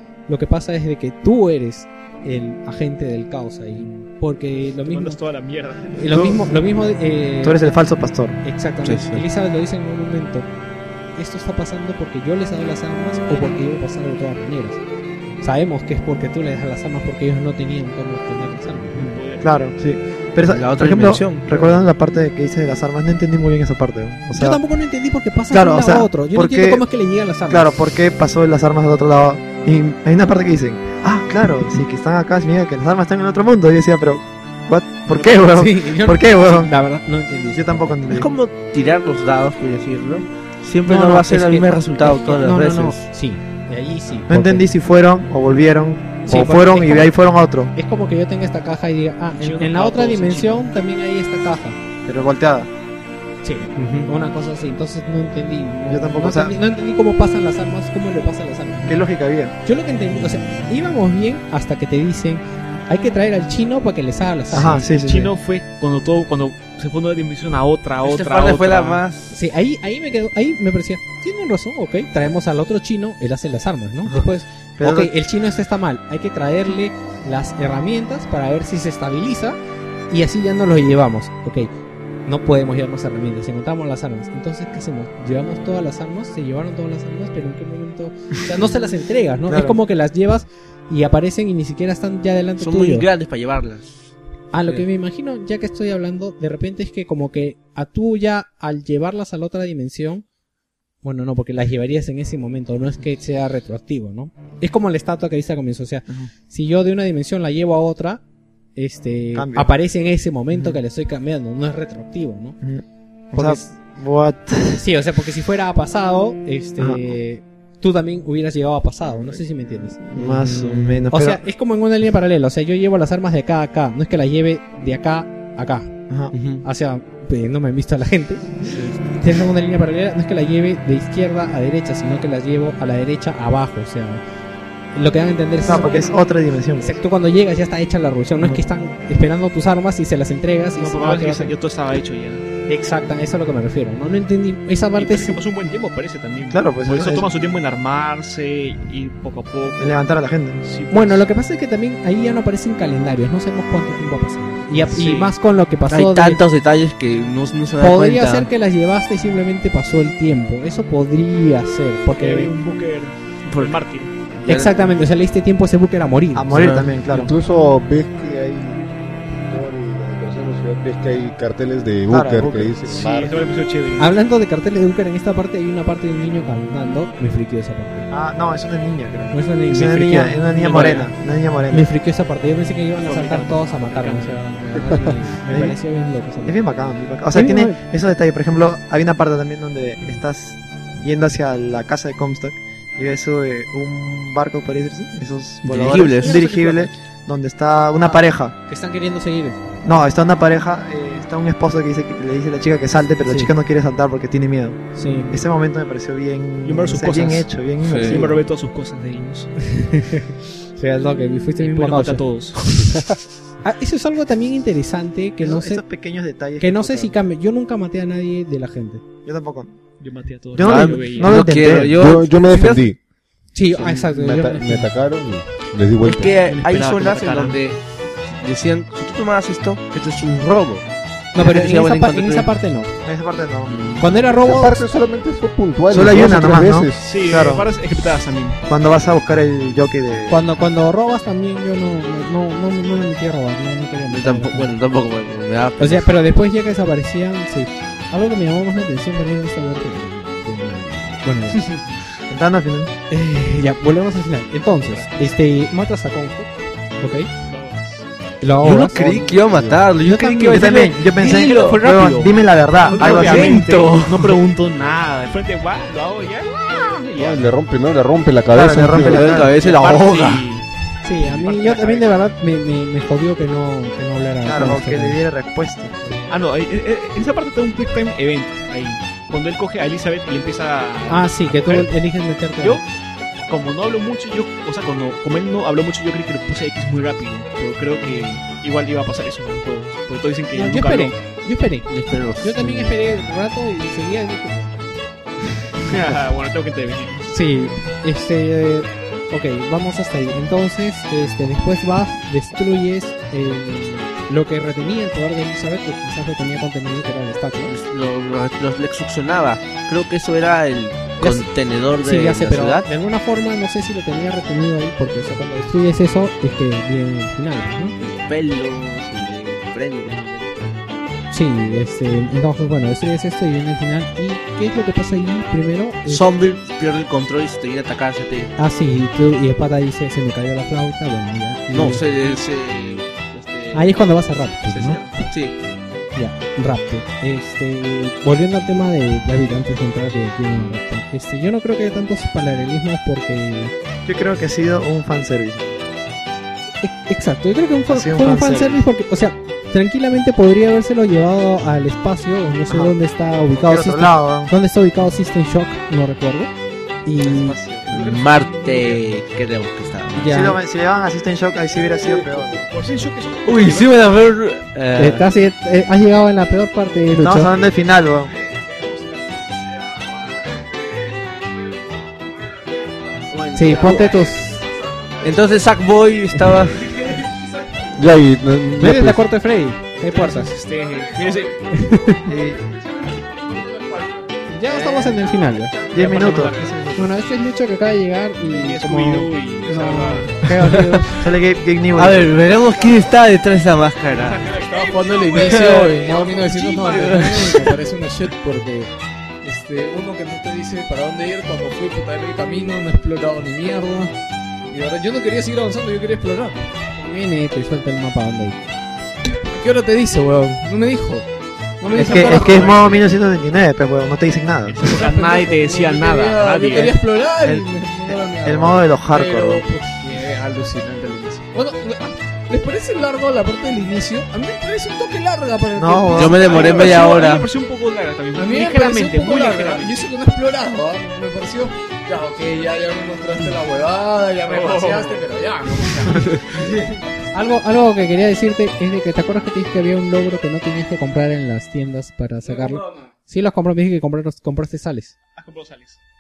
lo que pasa es de que tú eres el agente del caos ahí, porque lo Te mismo, mandas toda la mierda. eh, lo tú- mismo, lo mismo, eh, tú eres el falso pastor. exactamente. Sí, sí. Elizabeth lo dice en un momento. Esto está pasando porque yo les he dado las armas o porque iba a pasar de todas maneras. Sabemos que es porque tú les das las armas porque ellos no tenían cómo obtener las armas. Claro, sí. Pero esa- La otra por ejemplo, dimensión. recordando la parte que dice de las armas, no entendí muy bien esa parte. O yo sea, tampoco no entendí por qué pasa claro, de un o lado sea, a otro. Yo no porque- entiendo cómo es que le llegan las armas. Claro, ¿por qué pasó las armas al otro lado? Y hay una parte que dicen, ah, claro, sí, que están acá, significa que las armas están en otro mundo. Y yo decía, pero, what? ¿por qué, weón? Sí, yo ¿Por qué, weón? la verdad no entendí. Yo tampoco Es entendí. como tirar los dados, por decirlo. Siempre No, no, no, va a ser es el que- mismo resultado es que- todas las no, no, veces. no, Sí, de ahí sí. No entendí si fueron o volvieron, Sí, o porque fueron es y como- de ahí fueron a otro, Es como que yo tenga esta caja y diga, ah, en, en la otra dimensión también hay esta caja. pero volteada. Sí. Una cosa así, entonces no entendí. no- Yo tampoco, no, o sea- entendí, no entendí cómo pasan las armas, cómo le pasan las armas. ¿Qué lógica había? Yo lo que entendí, o sea, íbamos bien hasta que te dicen, hay que traer al chino para que les haga las armas. Ajá, sí, sí. El sí. chino fue cuando todo, cuando se fue de una dimensión a otra, a Esta otra. a parte Este fue otra. la más. Sí, ahí, ahí me quedó, ahí me parecía, tienen razón, ok, traemos al otro chino, él hace las armas, ¿no? Ajá. Después, Pero- ok, el chino este está mal, hay que traerle las herramientas para ver si se estabiliza y así ya nos los llevamos, ok. No podemos llevarnos herramientas, encontramos las armas. Entonces, ¿qué hacemos? Llevamos todas las armas, se llevaron todas las armas, pero en qué momento... O sea, no se las entregas, ¿no? Claro. Es como que las llevas y aparecen y ni siquiera están ya delante Son Este tuyo. muy grandes para llevarlas. A lo Sí. que me imagino, ya que estoy hablando, de repente es que como que a tú ya al llevarlas a la otra dimensión, bueno, no, porque las llevarías en ese momento, no es que sea retroactivo, ¿no? Es como la estatua que dice al comienzo, o sea, Ajá. si yo de una dimensión la llevo a otra, este, Cambio. aparece en ese momento Ujú. que le estoy cambiando, no es retroactivo, ¿no? O sea, Porque what? Sí, o sea, porque si fuera a pasado, este, Ajá. tú también hubieras llegado a pasado, no sé si me entiendes. Más o menos. Mm, O pero- sea, es como en una línea paralela, o sea, yo llevo las armas de acá a acá, no es que las lleve de acá a acá. Ajá. O sea, eh, no me han visto a la gente. Tengo una línea paralela, no es que la lleve de izquierda a derecha, sino que la llevo a la derecha abajo. O sea, lo que dan a entender es Ah, porque es otra dimensión. Exacto, cuando llegas ya está hecha la revolución. No es que están esperando tus armas y se las entregas. Y No, se- porque ah, ahora que va a sí que yo todo estaba hecho ya. ser- Exacto, eso es a lo que me refiero. No, no entendí. Esa Y parte parece sí. que pasó un buen tiempo, parece también. Claro, pues, Por eso es- toma su tiempo en armarse, ir poco a poco. Levantar a la gente. Sí, pues. Bueno, lo que pasa es que también ahí ya no aparecen calendarios. No sabemos cuánto tiempo ha pasado. Y, a- y Sí. más con lo que pasó. Hay de- tantos detalles que no, no se dan Podría cuenta. ser que las llevaste y simplemente pasó el tiempo. Eso podría ser. que Porque había un Booker por el mártir. Ya- Exactamente, o sea, le diste tiempo a ese buque a morir. A morir Sí. también, claro. Incluso ves que hay humor y la decoración de la ciudad Pero ves que hay carteles de Claro, Booker que Booker. dicen Sí, Marvel. eso me pareció chévere. Hablando de carteles de Booker, en esta parte hay una parte de un niño cantando. Me friqueó esa parte. Ah, no, es una niña, creo. No es una niña, Es me una friqueó. niña, es una niña morena. Una niña Me morena. friqueó esa parte. Yo pensé que iban a Por mi saltar causa. todos a matarme. o sea, la verdad que me Es bien- pareció bien loco. esa Es parte. bien bacán, bien bacán. O sea, Es bien tiene esos detalles. Por ejemplo, hay una parte también donde estás yendo hacia la casa de Comstock y ves eh, un barco, por decirse. Esos voladores. Dirigibles. Un dirigible donde está Ah. una pareja. Que están queriendo seguir. No, está una pareja, eh, está un esposo que dice que le dice a la chica que salte, pero la Sí. chica no quiere saltar porque tiene miedo. Sí. Ese momento me pareció bien, Yo me robé sus cosas. bien hecho, bien Sí. Sí, inmersivo. me robé todas sus cosas de ellos. Sí, es lo que fuiste Y bien después los bondadoso. maté a todos. Ah, eso es algo también interesante que no Esos- sé esos pequeños detalles. que no sé si tocaron. cambia. Yo nunca maté a nadie de la gente. Yo tampoco. Yo maté a todos. Yo no- los que no- veía. no- lo intenté. quiero. Yo, Yo, yo me defendí. Sí, ah, exacto. Me, yo- ata- me atacaron y les di es vuelta. que hay Esperaba que zonas me en mataran. donde decían, si tú tomabas esto, esto es un robo. no, pero Sí, en esa, bueno, parte, en encontré- esa parte no. En esa parte no. Cuando era robo, Aparte solamente fue puntual. Solo hay dos una o tres nomás, ¿no? veces. Sí, Claro. claro. varas ejecutadas también. Cuando vas a buscar el jockey de. cuando cuando robas también yo no no no, no, no me metí a robar, no, no quería Yo meter a tampoco, robar. bueno, pues. tampoco, bueno, me da O sea, pero después ya que desaparecían, sí. Algo que me llamó más la atención también es saber que- Bueno, Entrando al final. eh, ya, volvemos al final. Entonces, este, matas a Conjo, ¿ok? Lo Yo no ahorras. creí que iba a matarlo. Yo, creí que iba a Yo también, decirle, yo pensé, Dilo, fue "Huevón, rápido". dime la verdad, Ah, algo así. Obviamente, No pregunto nada. De frente, guau, lo hago ya. guau, y ya. No, le rompe, ¿no? Le rompe la Claro, cabeza. le rompe le tío. ¿eh? doy la cabeza y la Aparte, ahoga. Sí, a mí yo también de verdad me, me, me jodió que no que no hablara. Claro, con o que este- le diera respuesta. Ah, no, eh, eh, en esa parte está un quick time event ahí. Cuando él coge a Elizabeth y empieza a... Ah, sí, que tú eliges meterte. Yo, como no hablo mucho, yo, o sea, cuando, como él no habló mucho, yo creí que lo puse X muy rápido. Pero creo que igual iba a pasar eso con todos. Porque todos dicen que No, yo nunca habló. esperé, yo esperé. Yo espero los- Yo también esperé un rato y seguía. Ah, bueno, tengo que intervenir. Sí, este. eh, Ok, vamos hasta ahí. Entonces, este, después vas, destruyes eh, lo que retenía el poder de Elizabeth, que quizás lo tenía contenido, que era el estatua. Lo- lo- Los le succionaba. Creo que eso era el contenedor de Sí, ya la sé, pero ciudad. de alguna forma no sé si lo tenía retenido ahí, porque o sea, cuando destruyes eso, es que viene el final, ¿no? Pelos y prendas. Sí, este, entonces bueno, destruyes esto y viene el final. ¿Y qué es lo que pasa ahí primero? Es- Zombie pierde el control y se te viene a atacar. se te- Ah, sí, y, tú, y el pata dice, se me cayó la flauta, bueno, ya. Y- No, se. se este, Ahí es cuando vas a rap, se- ¿no? se- Sí, Ya, Rapto. Este, volviendo al tema de David antes de entrar de aquí en Rapto. Este, yo no creo que haya tantos paralelismos porque Yo creo que ha sido un fanservice. E- exacto, yo creo que un fa- Ha sido fue un un fanservice. fanservice porque, o sea, tranquilamente podría habérselo llevado al espacio, o no sé Ajá. dónde está Por ubicado otro System, lado, dónde está ubicado System Shock, no recuerdo. Y Marte, creo que estaba. ya Si, lo, si le daban a System Shock, ahí sí hubiera sido peor. Por si yo que soy- Uy, sí, me da ver. eh, casi eh, has llegado en la peor parte de Estamos hablando del final, weón. Sí, ponte tus Entonces Sackboy estaba. Ya, y. no- no, Miren la pues, corte de Freddy, hay puertas. Este, mírese, Y Ya estamos en el final ya. 10 minutos. Bueno, este es Lucho que acaba de llegar y Y como Scooby-Doo y... o sea, no, qué horrible. Sale Gabe, Gabe Newell. A ver, veremos quién está detrás de la máscara. Estaba jugando el inicio en año 1999 me parece una shit porque este, uno que no te dice para dónde ir cuando fui puta en el camino, no he explorado ni mierda. Y ahora yo no quería seguir avanzando, yo quería explorar. Viene y te suelta el mapa donde hay. ¿Qué hora te dice, weón? No me dijo. No me Es dijo que, aparte, es que es weón. modo 1999, pero weón, no te dicen nada. O sea, nadie te decía yo nada, quería- nadie, Yo quería eh. explorar y El- me mandó la mierda. El modo de los hardcore, Pero, weón. pues, qué alucinante el inicio. Bueno, ah, ¿les parece largo la parte del inicio? A mí me parece un toque larga para el No, que- weón. Yo me demoré a mí me media pareció- A mí hora. me pareció un poco larga A también. mí me pareció un ligeramente, poco muy larga. ligeramente. Y eso que no he explorado, ¿ah? me pareció. Ya, ok, ya, ya me mostraste la huevada, ya me Oh. paseaste, pero ya, ¿no? Algo, algo que quería decirte es de que te acuerdas que te dije que había un logro que no tenías que comprar en las tiendas para sacarlo. No, no, no. Sí, los compró, me dije que compraros- compraste sales. Has comprado Ah, sales.